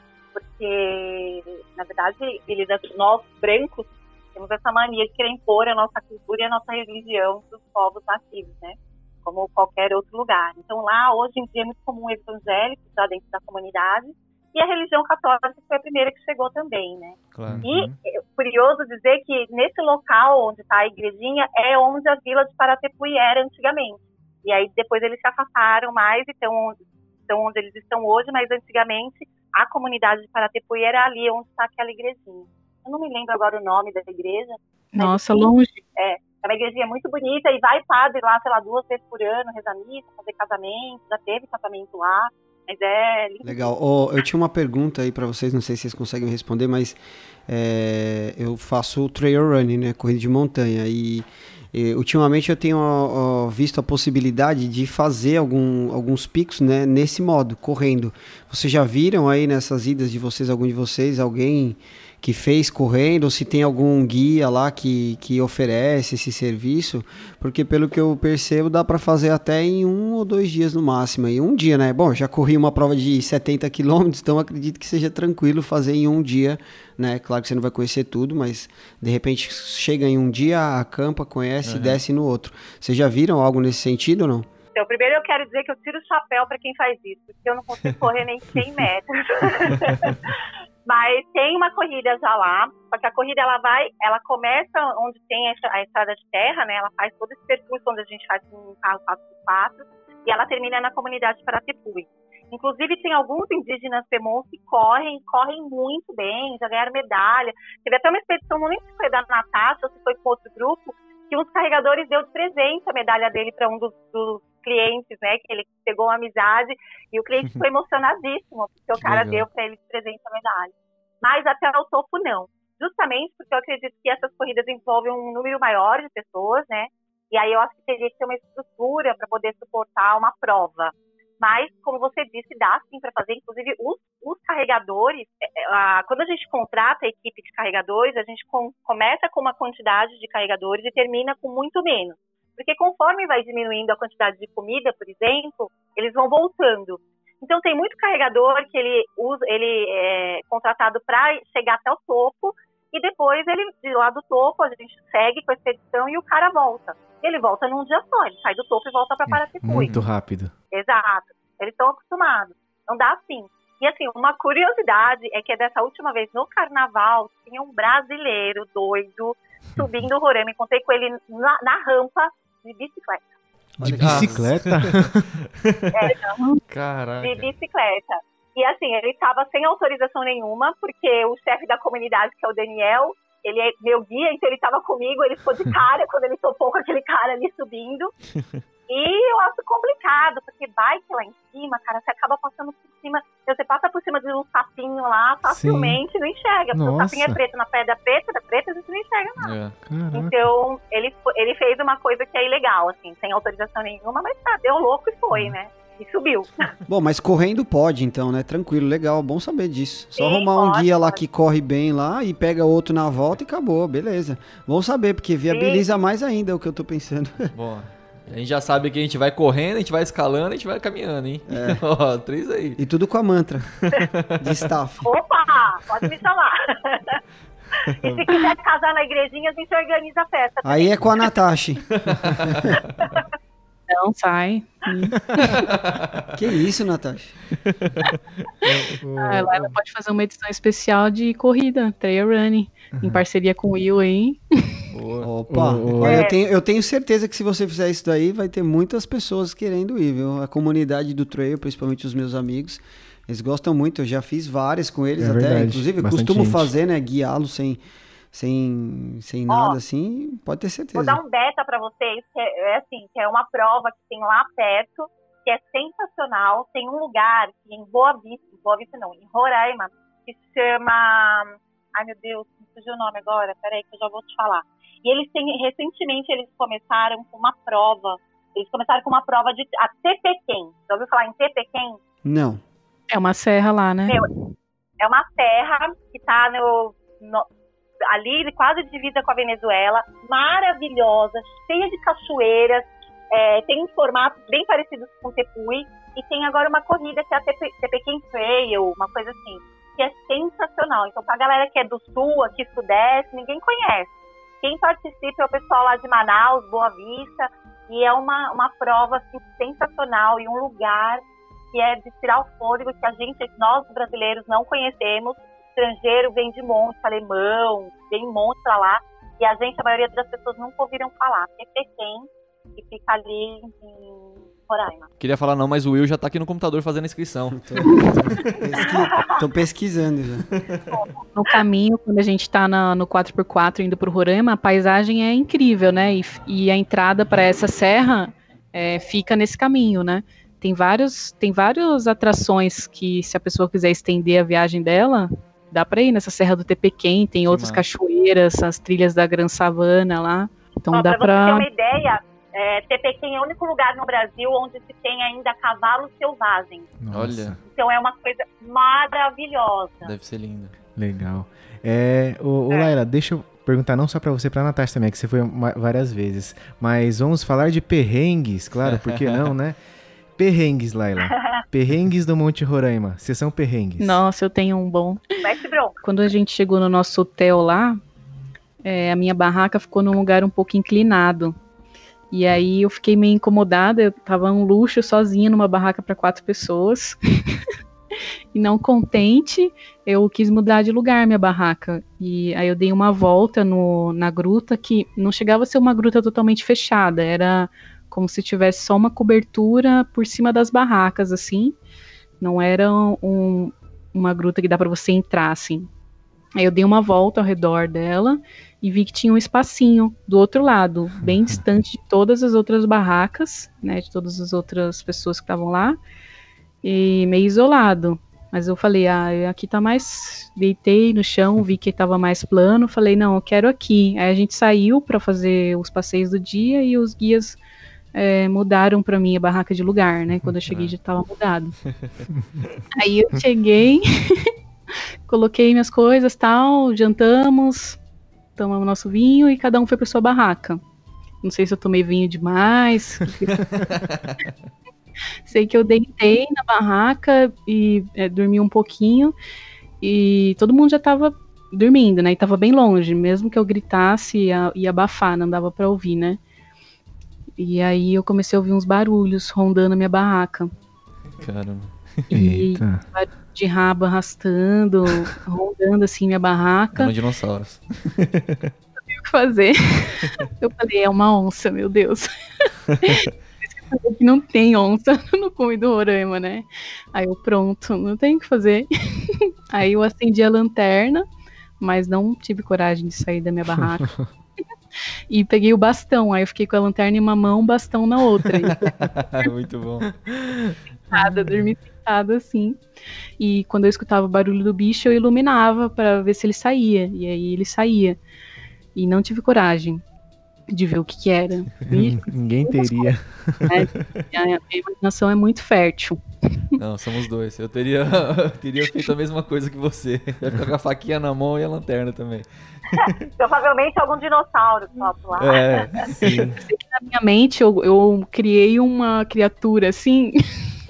Porque, na verdade, eles, nós brancos, temos essa mania de querer impor a nossa cultura e a nossa religião dos povos nativos, né? Como qualquer outro lugar. Então, lá, hoje em dia, é muito comum evangélicos lá dentro da comunidade. E a religião católica foi a primeira que chegou também, né? Claro. E é curioso dizer que nesse local onde está a igrejinha é onde a vila de Paratepuí era antigamente. E aí depois eles se afastaram mais e estão, estão onde eles estão hoje, mas antigamente a comunidade de Paratepuí era ali onde está aquela igrejinha. Eu não me lembro agora o nome da igreja. Nossa, enfim. longe. É uma igrejinha muito bonita e vai padre lá, sei lá, duas vezes por ano, rezar missa, fazer casamento, já teve casamento lá. Mas é lindo. Legal. Ó, eu tinha uma pergunta aí pra vocês, não sei se vocês conseguem responder, mas é, eu faço trail running, né, corrida de montanha e, ultimamente eu tenho ó, visto a possibilidade de fazer algum, alguns picos, né, nesse modo, correndo. Vocês já viram aí nessas idas de vocês, algum de vocês, alguém que fez correndo, ou se tem algum guia lá que, que oferece esse serviço, porque pelo que eu percebo dá para fazer até em um ou dois dias no máximo. E um dia, né? Bom, já corri uma prova de 70 quilômetros, então acredito que seja tranquilo fazer em um dia, né? Claro que você não vai conhecer tudo, mas de repente chega em um dia, acampa, conhece e desce no outro. Vocês já viram algo nesse sentido ou não? Então, primeiro eu quero dizer que eu tiro o chapéu para quem faz isso, porque eu não consigo correr nem 100 metros. Mas tem uma corrida já lá, só que a corrida ela vai, ela começa onde tem a estra- a estrada de terra, né? Ela faz todo esse percurso onde a gente faz um carro 4x4 e ela termina na comunidade de Paratepui. Inclusive tem alguns indígenas Pemons que correm, correm muito bem, já ganharam medalha. Teve até uma expedição, não lembro se foi da Natasha ou se foi com outro grupo, que dos carregadores deu de presente a medalha dele para um dos, dos clientes, né? Que ele pegou uma amizade e o cliente ficou emocionadíssimo, porque o cara deu para ele de presente a medalha. Mas até o topo não. Justamente porque eu acredito que essas corridas envolvem um número maior de pessoas, né? E aí eu acho que teria que ter uma estrutura para poder suportar uma prova. Mas, como você disse, dá sim para fazer. Inclusive, os, os carregadores, é, é, a- quando a gente contrata a equipe de carregadores, a gente com- começa com uma quantidade de carregadores e termina com muito menos. Porque conforme vai diminuindo a quantidade de comida, por exemplo, eles vão voltando. Então, tem muito carregador que ele usa, ele é contratado para chegar até o topo e depois ele de lá do topo a gente segue com a expedição e o cara volta. Ele volta num dia só, ele sai do topo e volta para Paratepui. Muito rápido. Exato. Eles estão acostumados. Não dá assim. E assim, uma curiosidade é que dessa última vez no carnaval tinha um brasileiro doido subindo o Roraima. Encontrei com ele na, na rampa de bicicleta. De bicicleta? Caraca. De bicicleta. E assim, ele estava sem autorização nenhuma, porque o chefe da comunidade, que é o Daniel, ele é meu guia, então ele estava comigo, ele ficou de cara quando ele topou com aquele cara ali subindo. E eu acho complicado, porque bike lá em cima, cara, você acaba passando por cima, você passa por cima de um sapinho lá, facilmente não enxerga, porque o Nossa. sapinho é preto na pedra preta, da preta a gente não enxerga nada. É. Então, ele, ele fez uma coisa que é ilegal, assim, sem autorização nenhuma, mas tá, deu louco e foi, né? E subiu. Bom, mas correndo pode então, né? Tranquilo, legal, bom saber disso. Só Sim, arrumar um pode, guia lá pode. que corre bem lá e pega outro na volta e acabou, beleza. Bom saber, porque viabiliza mais ainda o que eu tô pensando. Bom, a gente já sabe que a gente vai correndo, a gente vai escalando, a gente vai caminhando, hein? Ó, três aí. E tudo com a mantra de staff. Opa, pode me chamar. e se quiser casar na igrejinha, a gente organiza a festa. Aí é com a Natasha. Não, sai. Que isso, Natasha? Ah, ela, ela pode fazer uma edição especial de corrida, trail running, em parceria com o Will aí. Opa, olha, É. eu, tenho, eu tenho certeza que se você fizer isso daí, vai ter muitas pessoas querendo ir, viu? A comunidade do trail, principalmente os meus amigos, eles gostam muito. Eu já fiz várias com eles É até. verdade, Inclusive, costumo gente. fazer, né? Guiá-los sem, sem, sem Ó, nada assim. Pode ter Vou certeza. dar um beta pra vocês, que é, é assim, que é uma prova que tem lá perto, que é sensacional. Tem um lugar que em Boa Vista, Boa Vista não, em Roraima, que se chama. Ai meu Deus, fugiu o nome agora, peraí que eu já vou te falar. E eles têm, recentemente eles começaram com uma prova. Eles começaram com uma prova de a Tepequém. Já ouviu falar em Tepequém? Não. É uma serra lá, né? Meu, é uma terra que está no, no- ali quase divisa com a Venezuela, maravilhosa, cheia de cachoeiras, é, tem um formato bem parecido com o Tepui e tem agora uma corrida que é a Tepe, Tepequém Trail, uma coisa assim, que é sensacional. Então, pra galera que é do sul, aqui sudeste, ninguém conhece. Quem participa é o pessoal lá de Manaus, Boa Vista, e é uma, uma prova assim, sensacional e um lugar que é de tirar o fôlego que a gente, nós brasileiros, não conhecemos. Estrangeiro vem de monte, alemão, vem monte pra lá. E a gente, a maioria das pessoas nunca ouviram falar. É Pequém, que fica ali em Roraima. Queria falar não, mas o Will já tá aqui no computador fazendo a inscrição. Tô pesquisando já. No caminho, quando a gente tá na- no 4x4 indo pro Roraima, a paisagem é incrível, né? E, e a entrada para essa serra é, fica nesse caminho, né? Tem vários, tem várias atrações que, se a pessoa quiser estender a viagem dela, dá para ir nessa Serra do Tepequém, tem Que outras massa. cachoeiras, as trilhas da Gran Savana lá. Então Ó, dá pra você ter para uma ideia, é, Tepequém é o único lugar no Brasil onde se tem ainda cavalo selvagem. Nossa. Olha, Então é uma coisa maravilhosa. deve ser lindo. Legal. É, ô, ô É. Laila, deixa eu perguntar não só pra você, pra Natasha também, que você foi várias vezes, mas vamos falar de perrengues, claro, por que não, né? Perrengues, Laila. Perrengues do Monte Roraima. Sessão perrengues. Nossa, eu tenho um bom. Quando a gente chegou no nosso hotel lá, é, a minha barraca ficou num lugar um pouco inclinado. E aí eu fiquei meio incomodada, eu tava um luxo sozinha numa barraca para quatro pessoas. e não contente, eu quis mudar de lugar minha barraca. E aí eu dei uma volta no, na gruta que não chegava a ser uma gruta totalmente fechada, era como se tivesse só uma cobertura por cima das barracas, assim. Não era um, uma gruta que dá para você entrar, assim. Aí eu dei uma volta ao redor dela e vi que tinha um espacinho do outro lado, bem distante de todas as outras barracas, né, de todas as outras pessoas que estavam lá, e meio isolado. Mas eu falei, ah, aqui tá mais. Deitei no chão, vi que tava mais plano, falei, não, eu quero aqui. Aí a gente saiu para fazer os passeios do dia e os guias é, mudaram para mim a barraca de lugar, né? Quando eu cheguei já tava mudado. Aí eu cheguei, coloquei minhas coisas, tal, jantamos, tomamos nosso vinho e cada um foi para sua barraca. Não sei se eu tomei vinho demais. sei que eu deitei na barraca e é, dormi um pouquinho e todo mundo já tava dormindo, né? E tava bem longe, mesmo que eu gritasse ia, ia abafar, não dava para ouvir, né? E aí eu comecei a ouvir uns barulhos rondando a minha barraca. Caramba. E Eita. De rabo arrastando, rondando assim minha barraca. Não dinossauros. o que fazer. Eu falei, é uma onça, meu Deus. que não tem onça no cume do Roraima, né? Aí eu, pronto, não tem o que fazer. Aí eu acendi a lanterna, mas não tive coragem de sair da minha barraca. E peguei o bastão, aí eu fiquei com a lanterna em uma mão, o bastão na outra. Muito bom. sentada, dormi sentada assim. E quando eu escutava o barulho do bicho, eu iluminava para ver se ele saía. E aí ele saía. E não tive coragem de ver o que, que era. E, Ninguém teria. né, a minha imaginação é muito fértil. Não, somos dois. Eu teria, eu teria feito a mesma coisa que você. Ia ficar com a faquinha na mão e a lanterna também. Provavelmente algum dinossauro que topa lá. É, sim. Na minha mente, eu, eu criei uma criatura assim.